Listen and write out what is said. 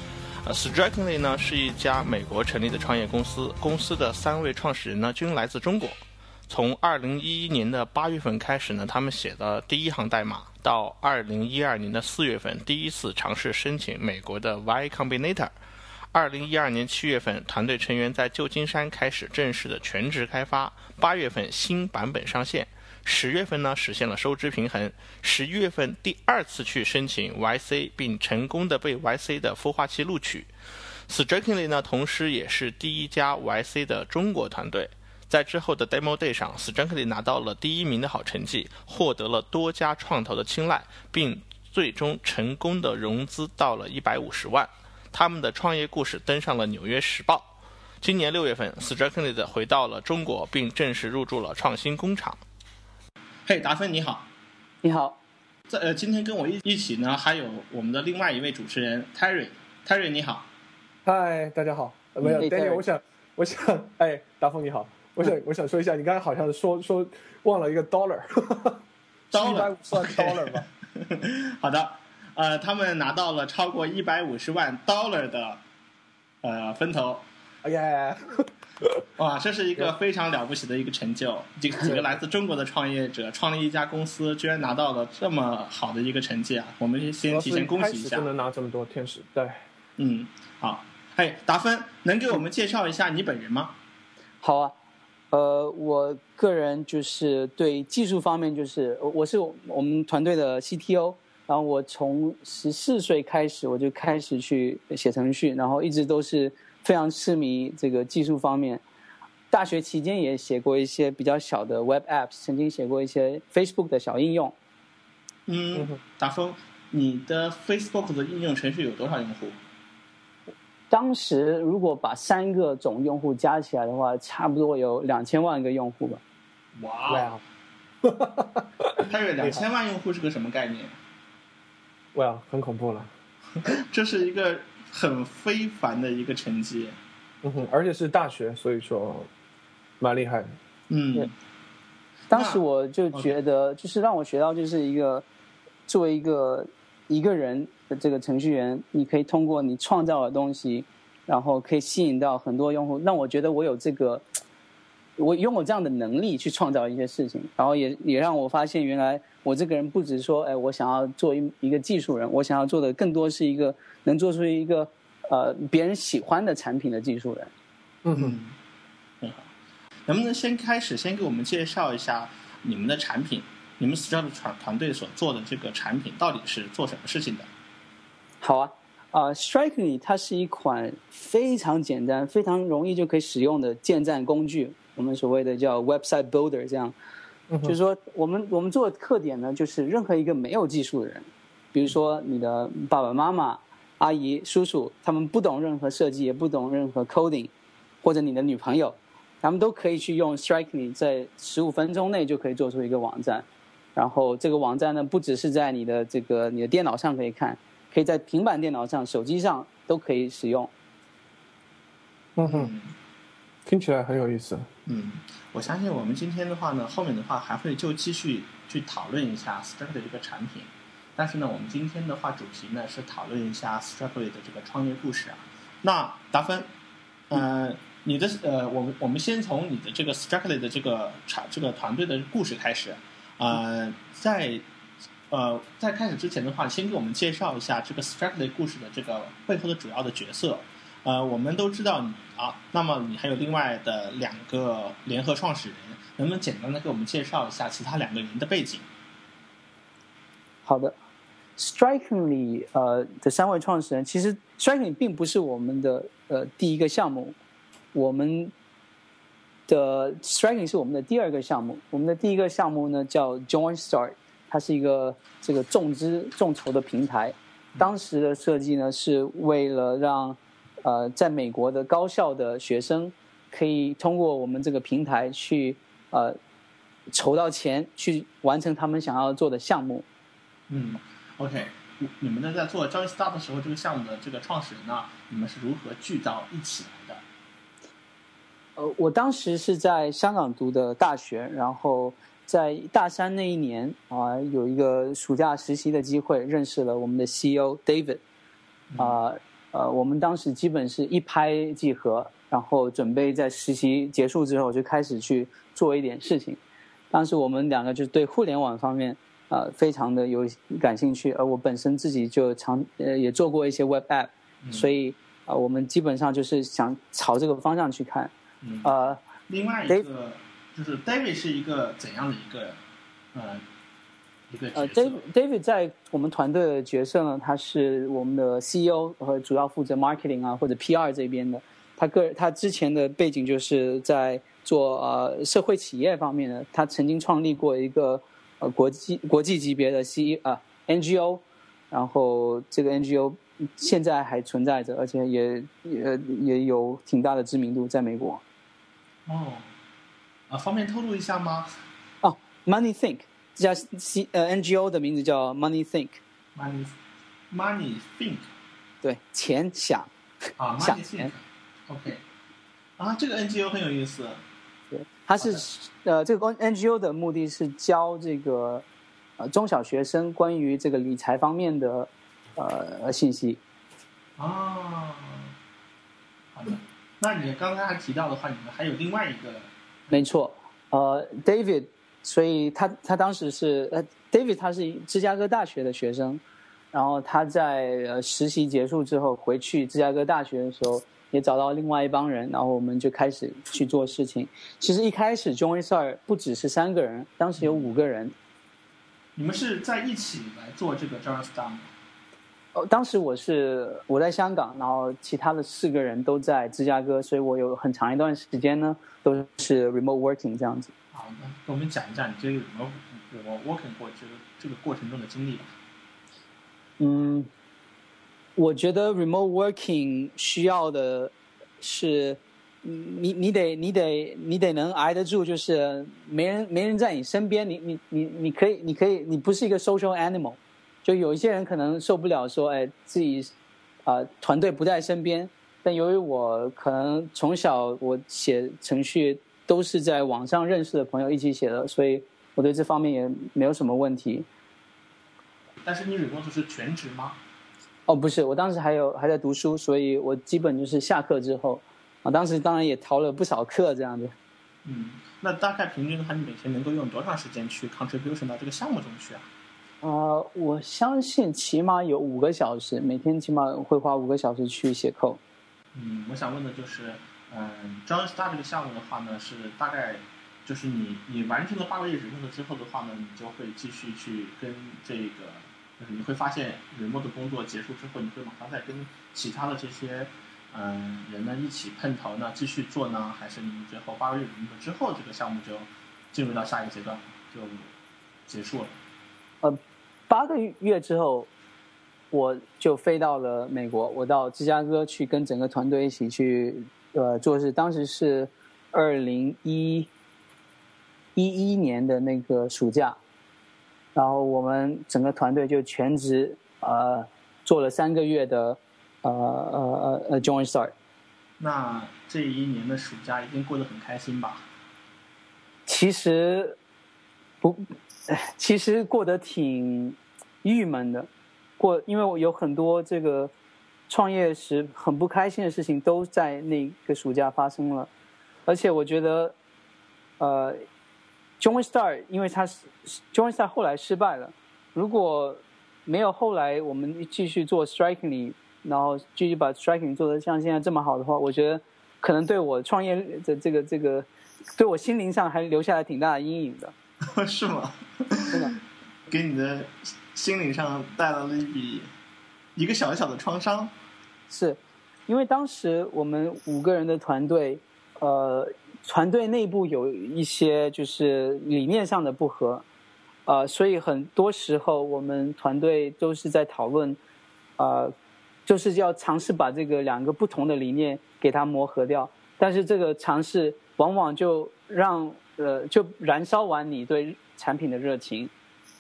呃，Strictly 呢是一家美国成立的创业公司，公司的三位创始人呢均来自中国。从2011年的八月份开始呢，他们写的第一行代码，到2012年的四月份第一次尝试申请美国的 Y Combinator。二零一二年七月份，团队成员在旧金山开始正式的全职开发。八月份新版本上线，十月份呢实现了收支平衡。十一月份第二次去申请 YC，并成功的被 YC 的孵化器录取。Strikingly 呢，同时也是第一家 YC 的中国团队。在之后的 Demo Day 上，Strikingly 拿到了第一名的好成绩，获得了多家创投的青睐，并最终成功的融资到了一百五十万。他们的创业故事登上了《纽约时报》。今年六月份 s t r a k e n l y 回到了中国，并正式入驻了创新工厂。嘿，达芬你好，你好。在呃，今天跟我一一起呢，还有我们的另外一位主持人 Terry。Terry 你好。嗨，大家好。没有，Daniel，我想，我想，哎，达芬你好。我想，我想说一下，你刚才好像说说忘了一个 dollar，一百五十万 dollar 吧。好的。呃，他们拿到了超过一百五十万 dollar 的呃分头，哎呀，哇，这是一个非常了不起的一个成就。几几个来自中国的创业者创立一家公司，居然拿到了这么好的一个成绩啊！我们先提前恭喜一下。不能拿这么多天使，对，嗯，好，嘿，达芬，能给我们介绍一下你本人吗？好啊，呃，我个人就是对技术方面，就是我是我们团队的 CTO。然后我从十四岁开始，我就开始去写程序，然后一直都是非常痴迷这个技术方面。大学期间也写过一些比较小的 Web Apps，曾经写过一些 Facebook 的小应用。嗯，达峰，你的 Facebook 的应用程序有多少用户？当时如果把三个总用户加起来的话，差不多有两千万个用户吧。哇！哈哈哈哈哈！两千万用户是个什么概念？哇，很恐怖了！这是一个很非凡的一个成绩，嗯哼，而且是大学，所以说蛮厉害的。嗯，当时我就觉得，就是让我学到，就是一个作为一个一个人的这个程序员，你可以通过你创造的东西，然后可以吸引到很多用户。那我觉得我有这个，我拥有这样的能力去创造一些事情，然后也也让我发现原来。我这个人不止说，哎，我想要做一一个技术人，我想要做的更多是一个能做出一个呃别人喜欢的产品的技术人。嗯嗯，很好。能不能先开始先给我们介绍一下你们的产品？你们 s t r a 团团队所做的这个产品到底是做什么事情的？好啊，啊，Strikingly 它是一款非常简单、非常容易就可以使用的建站工具，我们所谓的叫 Website Builder 这样。就是说，我们我们做的特点呢，就是任何一个没有技术的人，比如说你的爸爸妈妈、阿姨、叔叔，他们不懂任何设计，也不懂任何 coding，或者你的女朋友，他们都可以去用 Strikingly，在十五分钟内就可以做出一个网站。然后这个网站呢，不只是在你的这个你的电脑上可以看，可以在平板电脑上、手机上都可以使用。嗯哼，听起来很有意思。嗯。我相信我们今天的话呢，后面的话还会就继续去讨论一下 Strike 的这个产品。但是呢，我们今天的话主题呢是讨论一下 Strike 的这个创业故事啊。那达芬，呃，你的呃，我们我们先从你的这个 Strike 的这个产这个团队的故事开始。呃，在呃在开始之前的话，先给我们介绍一下这个 Strike 故事的这个背后的主要的角色。呃，我们都知道你啊，那么你还有另外的两个联合创始人，能不能简单的给我们介绍一下其他两个人的背景？好的，Strikingly 呃的三位创始人，其实 Striking 并不是我们的呃第一个项目，我们的 Striking 是我们的第二个项目，我们的第一个项目呢叫 Join Start，它是一个这个众资众筹的平台，当时的设计呢是为了让呃，在美国的高校的学生可以通过我们这个平台去呃筹到钱，去完成他们想要做的项目。嗯，OK，你们呢在做 Join Start 的时候，这个项目的这个创始人呢，你们是如何聚到一起来的？呃，我当时是在香港读的大学，然后在大三那一年啊，有一个暑假实习的机会，认识了我们的 CEO David。啊，呃，我们当时基本是一拍即合，然后准备在实习结束之后就开始去做一点事情。当时我们两个就对互联网方面呃非常的有感兴趣，而我本身自己就常呃也做过一些 Web App，所以啊，我们基本上就是想朝这个方向去看。嗯，呃，另外一个就是 David 是一个怎样的一个，呃，呃，David David 在我们团队的角色呢，他是我们的 CEO 和主要负责 marketing 啊或者 PR 这边的。他个他之前的背景就是在做呃社会企业方面的，他曾经创立过一个呃国际国际级别的 C 啊 NGO，然后这个 NGO 现在还存在着，而且也也也有挺大的知名度在美国。哦，啊，方便透露一下吗？哦，Money Think 这家 C 呃 NGO 的名字叫 Money Think。Money Money Think。对，钱想啊 想，Money Think。OK。啊，这个 NGO 很有意思。对，它是呃，这个 NGO 的目的是教这个呃中小学生关于这个理财方面的呃信息。啊，好的。那你刚刚还提到的话，你们还有另外一个，没错，呃，David，所以他他当时是呃，David 他是芝加哥大学的学生，然后他在呃实习结束之后回去芝加哥大学的时候，也找到另外一帮人，然后我们就开始去做事情。其实一开始 Join Star 不只是三个人，当时有五个人。你们是在一起来做这个 Join Star 吗？哦，当时我是我在香港，然后其他的四个人都在芝加哥，所以我有很长一段时间呢都是 remote working 这样子。好，那我们讲一下你这个 remote remote working 过这个这个过程中的经历吧。嗯，我觉得 remote working 需要的是，你你得你得你得能挨得住，就是没人没人在你身边，你你你你可以你可以你不是一个 social animal。就有一些人可能受不了说，哎，自己啊团队不在身边。但由于我可能从小我写程序都是在网上认识的朋友一起写的，所以我对这方面也没有什么问题。但是你 remote 是全职吗？哦，不是，我当时还有还在读书，所以我基本就是下课之后，啊，当时当然也逃了不少课这样子。嗯，那大概平均的话，你每天能够用多长时间去 contribution 到这个项目中去啊？呃，我相信起码有五个小时，每天起码会花五个小时去写 code。嗯，我想问的就是，嗯，Join Star 这个项目的话呢，是大概就是你你完成了八个月 remote 之后的话呢，你就会继续去跟这个，就是你会发现 remote 的工作结束之后，你会马上再跟其他的这些嗯人呢一起碰头呢，继续做呢，还是你最后八个月 remote 之后，这个项目就进入到下一个阶段就结束了？呃，八个月之后，我就飞到了美国，我到芝加哥去跟整个团队一起去呃做是。当时是二零一一一年的那个暑假，然后我们整个团队就全职呃做了三个月的呃呃呃 Join Start。那这一年的暑假一定过得很开心吧？其实不。其实过得挺郁闷的，过因为我有很多这个创业时很不开心的事情都在那个暑假发生了，而且我觉得，呃，Join Star 因为它是 Join Star 后来失败了，如果没有后来我们继续做 Strikingly，然后继续把 Striking 做得像现在这么好的话，我觉得可能对我创业的这个这个对我心灵上还留下了挺大的阴影的。是吗？真的，给你的心灵上带来了一笔一个小小的创伤。是，因为当时我们五个人的团队，呃，团队内部有一些就是理念上的不合，呃，所以很多时候我们团队都是在讨论，呃，就是要尝试把这个两个不同的理念给它磨合掉，但是这个尝试往往就让。呃，就燃烧完你对产品的热情。